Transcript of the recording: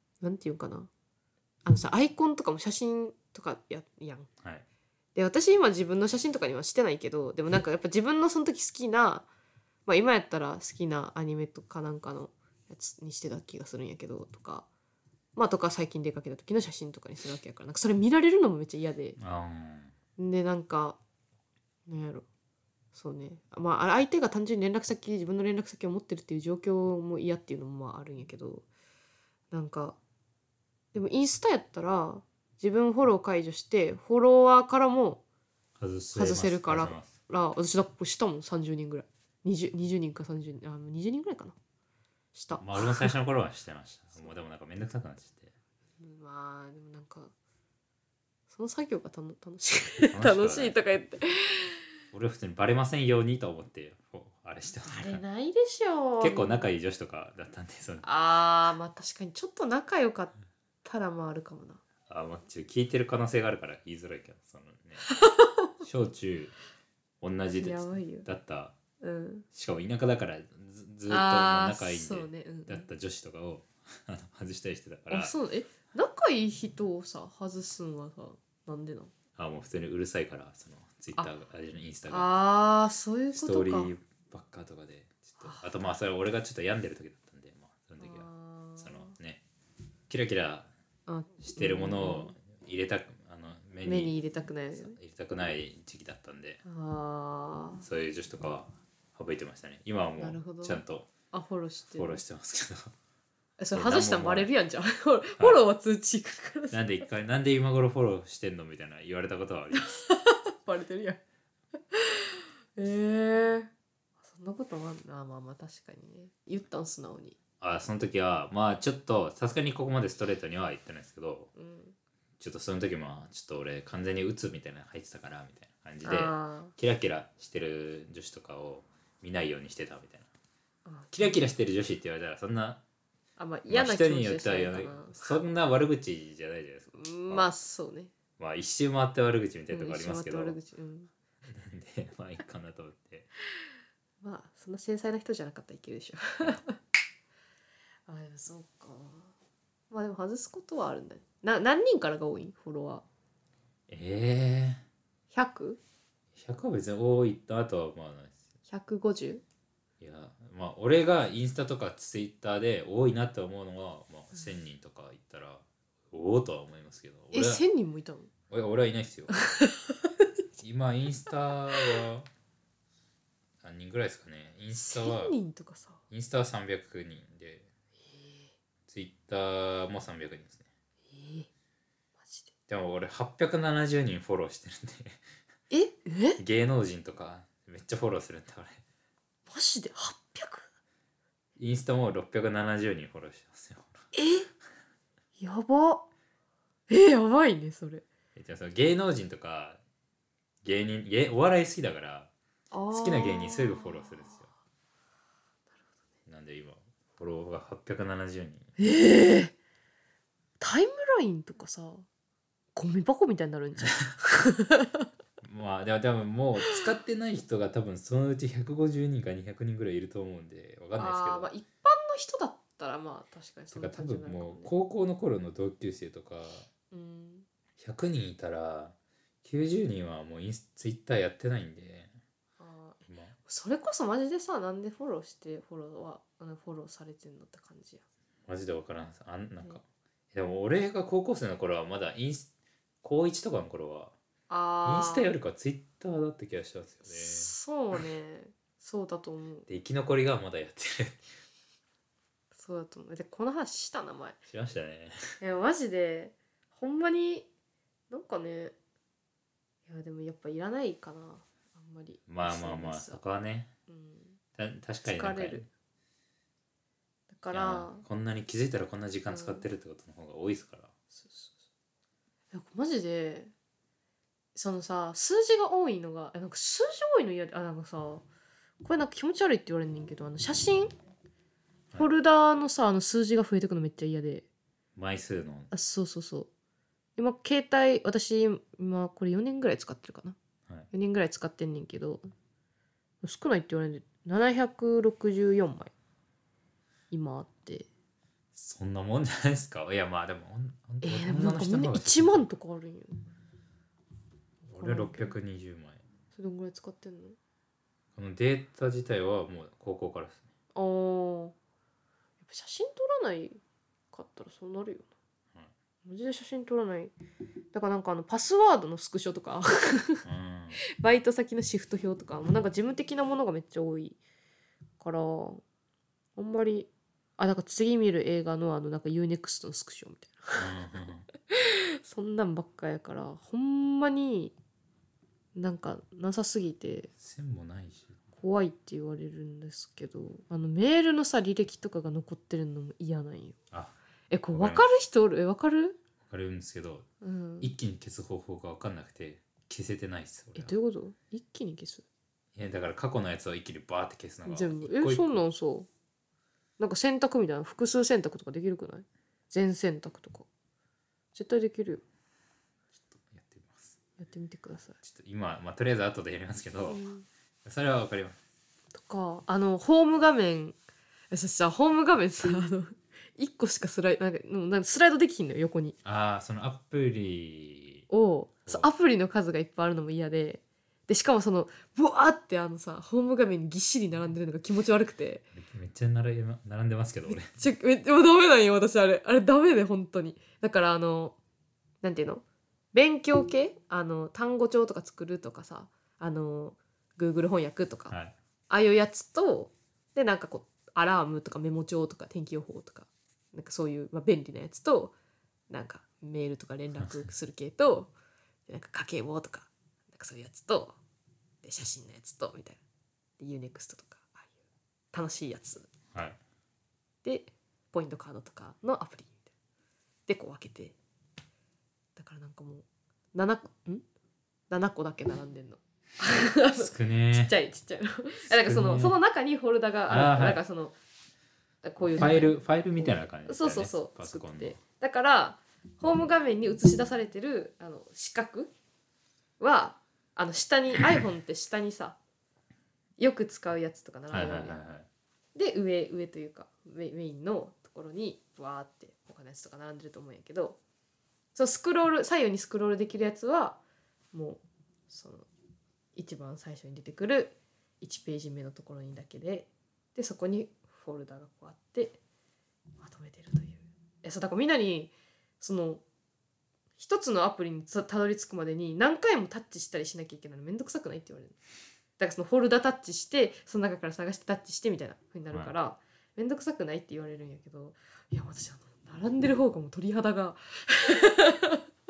なんていうんかなあのさアイコンとかも写真とかややんはいで私今自分の写真とかにはしてないけどでもなんかやっぱ自分のその時好きな、まあ、今やったら好きなアニメとかなんかのやつにしてた気がするんやけどとかまあとか最近出かけた時の写真とかにするわけやからなんかそれ見られるのもめっちゃ嫌であでなんかなんやろそうねまああ相手が単純に連絡先自分の連絡先を持ってるっていう状況も嫌っていうのもまああるんやけどなんかでもインスタやったら自分フォロー解除してフォロワーからもー外せ外せるから外せますら私だっこしたもん30人ぐらい 20, 20人か30人あ20人ぐらいかなしたまあ俺も最初の頃はして ましたもうでもなんかめんどくさくなっちゃまあでもなんかその作業がたの楽しっいて楽しいととか言って俺普通にバレませんようにと思ってこうあれしてまあすれないでしょ結構仲いい女子とかだったんでそのあーまあ確かにちょっと仲良かったらもあるかもなあまあちょ聞いてる可能性があるから言いづらいけどそのね小中同じでやばいよだったうんしかも田舎だからずずっとああ仲いいんでそうねうんだった女子とかを あの外したりしてたからあそうえ仲いい人をさ外すんはさなんでなのあもう普通にうるさいからそのツイッターがあれのインスタがああーそういうこスとトーかリーばっかとかでちょっとあとまあそれ俺がちょっと病んでる時だったんでまあその時はあーそのねキラキラあしてるものを入れたくあの目目にに入れたくないよねそう入れたくない時期だったんであそういう女子とかは省いてましたね今はもなるほどうちゃんとーあフォローしてフォローるしてますけど えそれこれ外したら何もバレるやんじゃんフォローは通知いくからさなんで一回なんで今頃フォローしてんのみたいな言われたことはあります。 バレてるやん えー、そんなこともあんなまあまあ確かにね言ったん素直にあその時はまあちょっとさすがにここまでストレートには言ってないですけどうんちょっとその時もちょっと俺完全に鬱みたいなの入ってたからみたいな感じであキラキラしてる女子とかを見ないようにしてたみたいなあキラキラしてる女子って言われたらそんな、あまあまあ、嫌な気持人にちよっでてすはるのか言わないなそんな悪口じゃないじゃないですかうんまあそうねまあ一周回って悪口みたいなとこありますけどうんな一緒んに待って悪口うん でまあいいかなと思ってまあそんな繊細な人じゃなかったらいけるでしょ あでもそうかまあでも外すことはあるんだねな何人からが多いフォロワえーえ100は別に多いなとは思わないです 100?150? いやまあ俺がインスタとかツイッターで多いなって思うのは、まあ、うん1,000人とかいったらおおとは思いますけどえ俺は1000人もいたの俺俺はいないです よ今インスタは何人ぐらいですかねインスタは1000人とかさインスタは300人でえツイッターも300人ですねー、えー、マジででも俺870人フォローしてるんええで芸能人とかめっちゃフォローするんだ俺マジで 800? インスタも670人フォローしてますよ。えやばえやばいねそれえでもその芸能人とか芸人芸お笑い好きだから好好きな芸人すぐフォローするんですよ。なんで今フォローが870人。ええタイムラインとかさゴミ箱みたいになるんじゃんまあでも多分もう使ってない人が多分そのうち150人か200人ぐらいいると思うんでわかんないですけあどー。まあ一般の人だったらまあ確かにとそんかな多感じにな分るかも、ね、もう高校の頃の同級生とかうん100人いたら90人はもうインスツイッターやってないんで。あーまあそれこそマジでさなんでフォローしてフォローはあのフォローされてんのって感じやマジで分からんあんなんうかん、でも俺が高校生の頃はまだインス高1とかの頃はあインースタよりかツイッターだった気がしたんですそうねそうだと思うよねで生き残りがまだやって るそうだと思うでこの話した名前しましたねいやマジでほんまになんかねいやでもやっぱいらないかなあんまりまあまあまあ SNS そはこはねうんた確かになんか疲れるだかいらやこんなに気づいたらこんな時間使ってるってことの方が多いですから、そうそうそうなんかマジでそのさ数字が多いのがえなんか数字多いの嫌であなんかさこれなんか気持ち悪いって言われんねんけどあの写真フォルダーのさあの数字が増えてくのめっちゃ嫌で枚数のあそうそうそう今携帯私今これ4年ぐらい使ってるかな、はい4年ぐらい使ってんねんけど少ないって言われる764枚今あってそんなもんじゃないですかいやまあでもほんほんとえー、でもな女んのかみん人のな方が1万とかあるんよ俺620枚それどんぐらい使ってんのこのデータ自体はもう高校からですねあーやっぱ写真撮らないかったらそうなるよな、マジで写真撮らないだからなんかあのパスワードのスクショとかうんバイト先のシフト表とかもうなんか事務的なものがめっちゃ多いからあんまりあなんか次見る映画のあのなんか UNEXT のスクショみたいなうんうんそんなんば っかやからほんまになんかなさすぎて線もないし怖いって言われるんですけどあのメールのさ履歴とかが残ってるのも嫌なんよあわえこれわ分かりかる人おるえ分かる、かるんですけどうん、え一気に消す方法が分かんなくて消せてないです俺はどういうこと一気に消すいやだから過去のやつを一気にバーって消すのが全部一個え一個そんなんさなんか選択みたいな複数選択とかできるくない全選択とか絶対できるよやってみますやってみてください、ちょっと今、まあ、とりあえず後でやりますけど、うんそれは分かりますとかあのホーム画面えそしたらホーム画面 さあの1個しかスライドなんかうんなんかスライドできひんのよ横にああそのアプリをそううんアプリの数がいっぱいあるのも嫌ででしかもそのブワーってあのさホーム画面にぎっしり並んでるのが気持ち悪くてめっちゃ並びま並んでますけど俺ちょめっちゃもうダメなんよ私あれあれダメで本当にだからあのなんていうの勉強系あの単語帳とか作るとかさあの Google 翻訳とか、はいああいうやつとでなんかこうアラームとかメモ帳とか天気予報とかなんかそういう、まあ、便利なやつとなんかメールとか連絡する系となんか家計簿とかなんかそういうやつとで写真のやつとみたいなで UNEXT とかああいう楽しいやつはいでポイントカードとかのアプリみたいなでこう分けてだからなんかもう7個ん7個だけ並んでんの少ねちえっちゃいちっちゃいのあなんかそのその中にフォルダがあるあーはいなんかそのこういうファイルファイルみたいな感じだったそようねそうそうパソ作コっンのてだからホーム画面に映し出されてるあの四角はあの下に iPhone って下にさよく使うやつとかは並いべはいるはいはいで上上というかメメインのところにわーって他のやつとか並んでると思うんやけどそのスクロール左右にスクロールできるやつはもうその一番最初に出てくる1ページ目のところにだけででそこにフォルダがこうあってまとめてるといういやそうだからみんなにその一つのアプリにつたどり着くまでに何回もタッチしたりしなきゃいけないのめんどくさくないって言われるだからそのフォルダタッチしてその中から探してタッチしてみたいな風になるから、めんどくさくないって言われるんやけどいや私あの並んでる方がもう鳥肌が